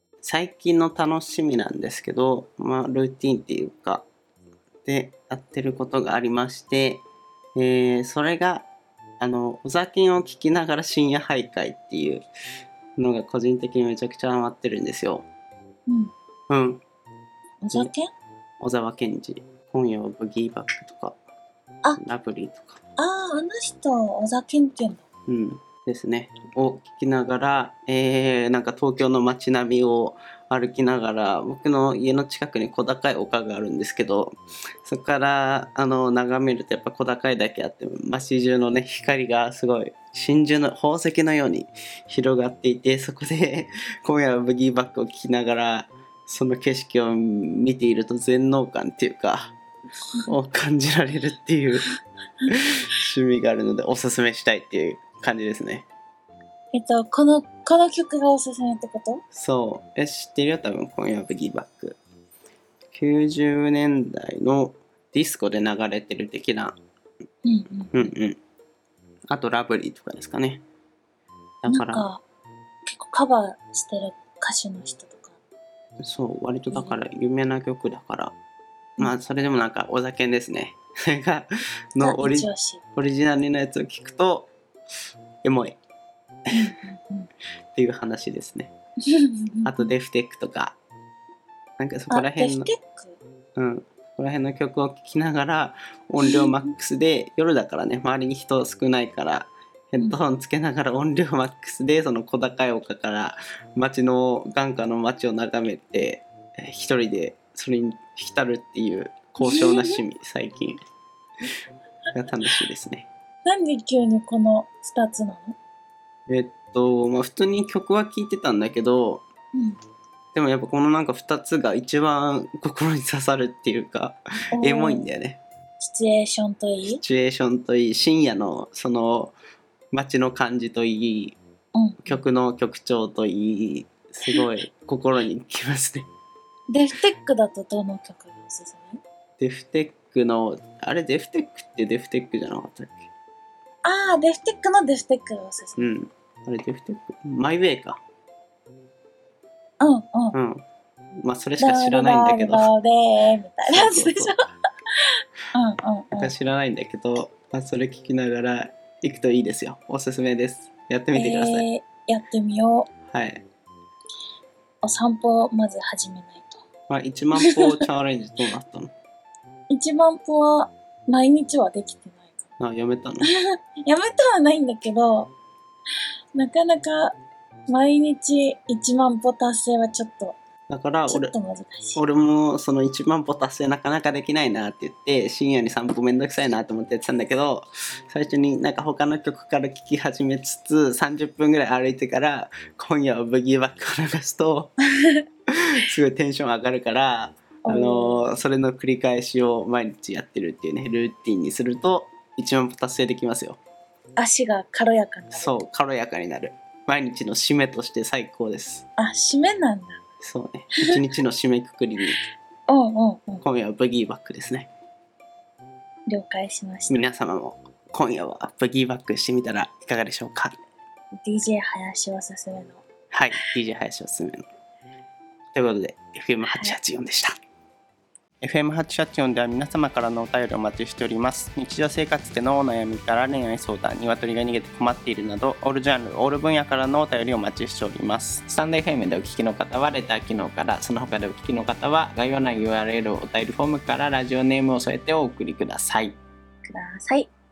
最近の楽しみなんですけど、まあ、ルーティンっていうか、で、やってることがありまして、えーそれが、あの、お酒を聞きながら深夜徘徊っていうのが個人的にめちゃくちゃハマってるんですよ。うん。うん。お酒小沢健二、本屋ブギーバックとかあ、ラブリーとか、ああ、あの人、小沢健っていうんだ。うん、ですね。を聞きながら、えーなんか東京の街並みを歩きながら、僕の家の近くに小高い丘があるんですけど、そこから、あの、眺めるとやっぱ小高いだけあって、街中のね、光がすごい、真珠の宝石のように広がっていて、そこで 今夜はブギーバックを聞きながら、その景色を見ていると全能感っていうか、を感じられるっていう趣味があるのでおすすめしたいっていう感じですねえっと、この、この曲がおすすめってことそうえ知ってるよ多分今夜はブギーバック90年代のディスコで流れてる的なうんううん。んうんあとラブリーとかですかねだかなんらか、結構カバーしてる歌手の人とか。そう割とだから有名な曲だから、うんまあそれでもなんかお酒ですね それががのオリ一押し。オリジナルのやつを聞くとエモいっていう話ですね あとデフテックとか、なんかそこあ、らデ辺フの、テックうん、そこら辺の曲を聴きながら、音量マックスで、夜だからね、周りに人少ないから、ヘッドホンつけながら音量マックスで、その小高い丘から、街の、眼下の街を眺めて、えー一人でそれに浸るっていう、高尚な趣味、最近。が楽しいですね。なんで急にこの二つなのえっと、まあ、普通に曲は聴いてたんだけど、うん。でもやっぱこのなんか2つが一番心に刺さるっていうかエモいんで。だよねシチュエーションといシいチュエーションといい深夜のその街の感じといいうん。曲の曲調といいすごい心にきますねデフテックだとどの曲がおすすめデフテックのあれデフテックってデフテックじゃなかったっけああ、デフテックのデフテックがおすすめ。うんあれデフテックマイウェイかうんうん。うんまあそれしか知らないんだけどララララレーみたいなやつそうそでうしそうょ。うんうんうん。僕は知らないんだけど、まあ、それ聞きながら行くといいですよおすすめですやってみてください、えーやってみよう。はいお散歩をまず始めないと。まあ、1万歩チャレンジどうなったの 1万歩は毎日はできてないかあやめたのら。やめてはないんだけど、なかなか毎日1万歩達成はちょっと、だからちょ俺っと難しい。俺もその1万歩達成なかなかできないなって言って深夜に散歩めんどくさいなと思ってやってたんだけど最初になんか他の曲から聴き始めつつ30分ぐらい歩いてから今夜はブギーバックを流すとすごいテンション上がるからあのーそれの繰り返しを毎日やってるっていうねルーティンにすると1万歩達成できますよ足が軽やかになる。そう軽やかになる毎日の締めとして最高ですあ、締めなんだ。そうね一日の締めくくりにうんうんうん。今夜はブギーバックですね了解しました。皆様も今夜はブギーバックしてみたらいかがでしょうか DJ 林おすすめのはい DJ 林おすすめのということで FM884 でした、FM884 では皆様からのお便りをお待ちしております日常生活でのお悩みから恋愛相談鶏が逃げて困っているなどオールジャンルオール分野からのお便りをお待ちしておりますスタンド FM でお聞きの方はレター機能からその他でお聞きの方は概要欄 URL をお便りフォームからラジオネームを添えてお送りくださいください。